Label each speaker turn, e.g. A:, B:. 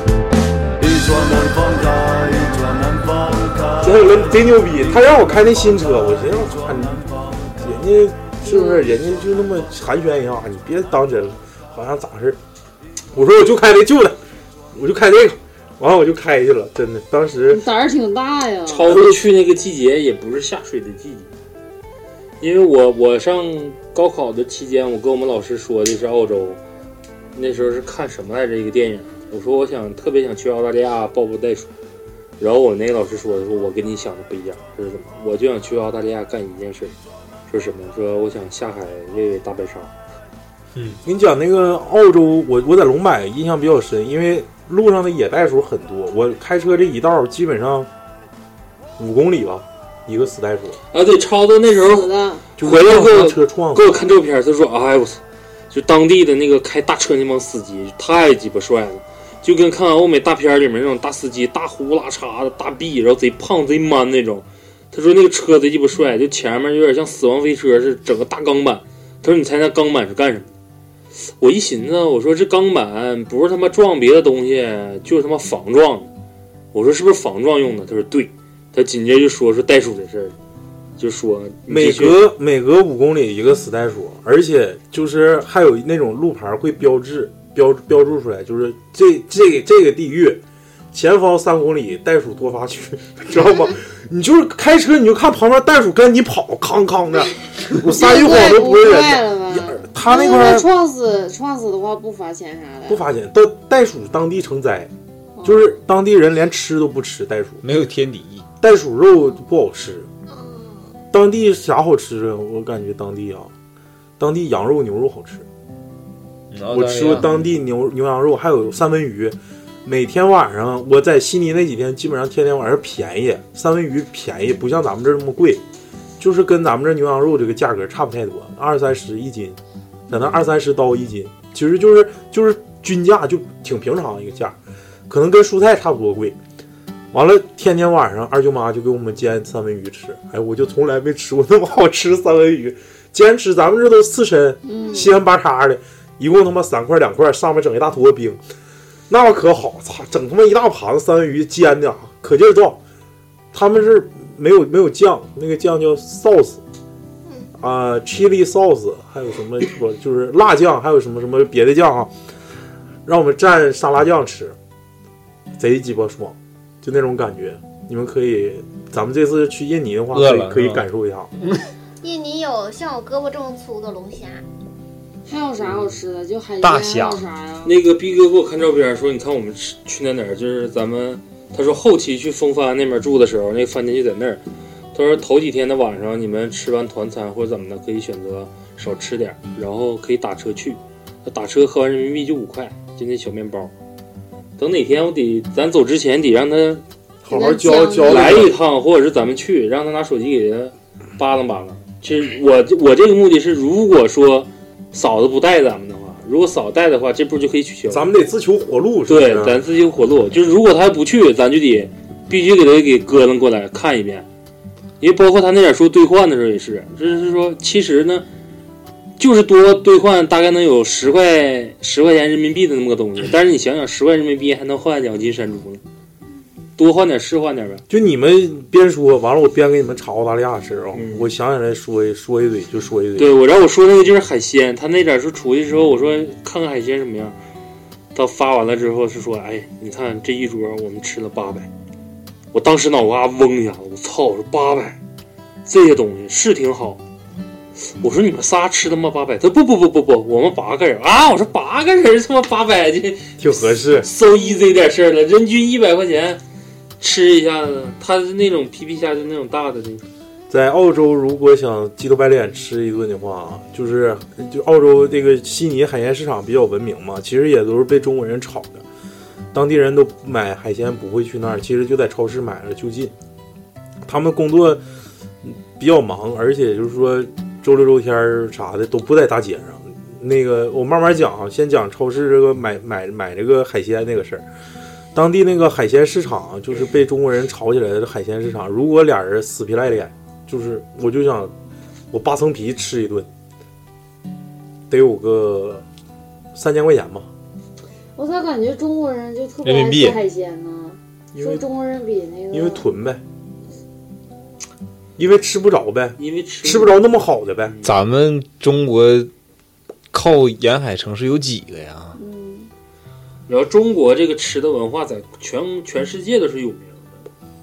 A: 一转南方开，一转南方开。
B: 真有人贼牛逼，他让我开那新车，我寻思我操你，人家是不是人家就那么寒暄一下，你别当真了，好像咋回事？我说我就开这旧的，我就开这个，完了我就开去了，真的，当时
C: 嗯
D: 胆儿挺大呀。
C: 超哥去那个季节也不是下水的季节，因为我我上高考的期间，我跟我们老师说的是澳洲，那时候是看什么来着一个电影，我说我想特别想去澳大利亚抱抱袋鼠，然后我那个老师说说我跟你想的不一样，这是怎么？我就想去澳大利亚干一件事，说什么？说我想下海喂喂大白鲨。
B: 嗯，你讲那个澳洲，我我在龙柏印象比较深，因为路上的野袋鼠很多，我开车这一道基本上五公里吧，一个死袋鼠。
C: 啊，对，超子那时候回来给我
B: 车撞，
C: 给我看照片，他说：“哎我操，就当地的那个开大车那帮司机太鸡巴帅了，就跟看欧美大片里面那种大司机大呼啦叉的大臂，然后贼胖贼 man 那种。”他说那个车贼鸡巴帅，就前面有点像死亡飞车似的，整个大钢板。他说：“你猜那钢板是干什么？”我一寻思，我说这钢板不是他妈撞别的东西，就是他妈防撞的。我说是不是防撞用的？他说对。他紧接着就说说袋鼠的事儿，就说你
B: 每
C: 必须
B: 隔每隔五公里一个死袋鼠，而且就是还有那种路牌会标志标标注出来，就是这这个这个地域前方三公里袋鼠多发区， 知道吗？你就是开车你就看旁边袋鼠跟你跑，康康的，我撒一
D: 不
B: 晃
D: 会
B: 都
D: 不
B: 不是人
D: 会
B: 的。
D: 了吧？
B: 他那
D: 如
B: 块
D: 果
B: 儿
D: 撞死撞死的话不罚钱啥的，
B: 不罚钱，但袋鼠当地成灾，就是当地人连吃都不吃袋鼠，
E: 没有天敌，
B: 袋鼠肉不好吃。当地啥好吃啊？我感觉当地啊，当地羊肉、牛肉好吃。我吃过当地牛牛羊肉，还有三文鱼。每天晚上我在悉尼那几天，基本上天天晚上便宜，三文鱼便宜，不像咱们这儿那么贵，就是跟咱们这儿牛羊肉这个价格差不太多，二三十一斤，在那二三十刀一斤，其实就是就是均价，就挺平常的一个价，可能跟蔬菜差不多贵。完了，天天晚上二舅妈就给我们煎三文鱼吃，哎，我就从来没吃过那么好吃三文鱼，坚持咱们这都刺身，
A: 嗯
B: 稀罕巴叉的，一共他妈三块两块，上面整一大坨冰，那可好，操，整他妈一大盘子三文鱼煎的啊，可劲儿造。他们是没有没有酱，那个酱叫 sauce，啊、c h i l i sauce，还有什么不就是辣酱，还有什么什么别的酱啊，让我们蘸沙拉酱吃，贼鸡巴爽，就那种感觉。你们可以，咱们这次去印尼的话，
E: 饿
B: 可以
E: 了
B: 可以
E: 是吧
B: 感受一下。
F: 印尼有像我胳膊这么粗的龙虾，
D: 还有啥好吃的？就海鲜
C: 大虾
D: 还有啥呀？
C: 那个逼哥给我看照片，说你看我们吃去那哪儿，就是咱们他说后期去风帆那边住的时候，那个饭店就在那儿。他说头几天的晚上，你们吃完团餐或者怎么的，可以选择少吃点儿，然后可以打车去。他打车合完人民币就五块，就那小面包。等哪天我得咱走之前得让他
B: 好好教教
C: 来一趟，或者是咱们去，让他拿手机给他扒拉扒拉。其实我我这个目的是，如果说嫂子不带咱们的话，如果嫂带的话，这步就可以取消。
B: 咱们得自求活路，是不
C: 对
B: 是，
C: 咱自己有活路。就是如果他不去，咱就得必须给他给搁楞过来看一遍，因为包括他那点书兑换的时候也是，就是说其实呢，就是多兑换大概能有十块十块钱人民币的那么个东西，但是你想想，十块人民币还能换两斤山猪呢，多换点是换点呗。
B: 就你们边说，完了我边给你们查澳大利亚的事儿啊，我想起来说一说一嘴就说一嘴。
C: 对我，然后我说那个就是海鲜，他那点儿是出去之后，我说看看海鲜什么样。他发完了之后是说，哎，你看这一桌我们吃了八百，我当时脑瓜嗡一下，我操，我说八百，这些东西是挺好。我说你们仨吃他妈八百，他不不不不不，我们八个人啊，我说八个人他妈八百这
B: 挺合适
C: ，so easy 点事儿了，人均一百块钱吃一下子，他是那种皮皮虾就那种大的那种，
B: 在澳洲，如果想鸡头白脸吃一顿的话，就是就澳洲这个悉尼海鲜市场比较闻名嘛，其实也都是被中国人炒的，当地人都买海鲜不会去那儿，其实就在超市买了就近。他们工作嗯比较忙，而且就是说周六周天儿啥的都不在大街上。那个我慢慢讲啊，先讲超市这个买买买这个海鲜那个事儿。当地那个海鲜市场就是被中国人炒起来的海鲜市场。如果俩人死皮赖脸，就是我就想我扒层皮吃一顿，得有个三千块钱吧。
D: 我咋感觉中国人就特别爱
B: 人民币
D: 吃海鲜呢？说中国人比那个
B: 因为囤呗，因为吃不着呗，
C: 因为吃嗯
B: 吃不着那么好的呗。
E: 咱们中国靠沿海城市有几个呀？
C: 然后中国这个吃的文化在全全世界都是有名的，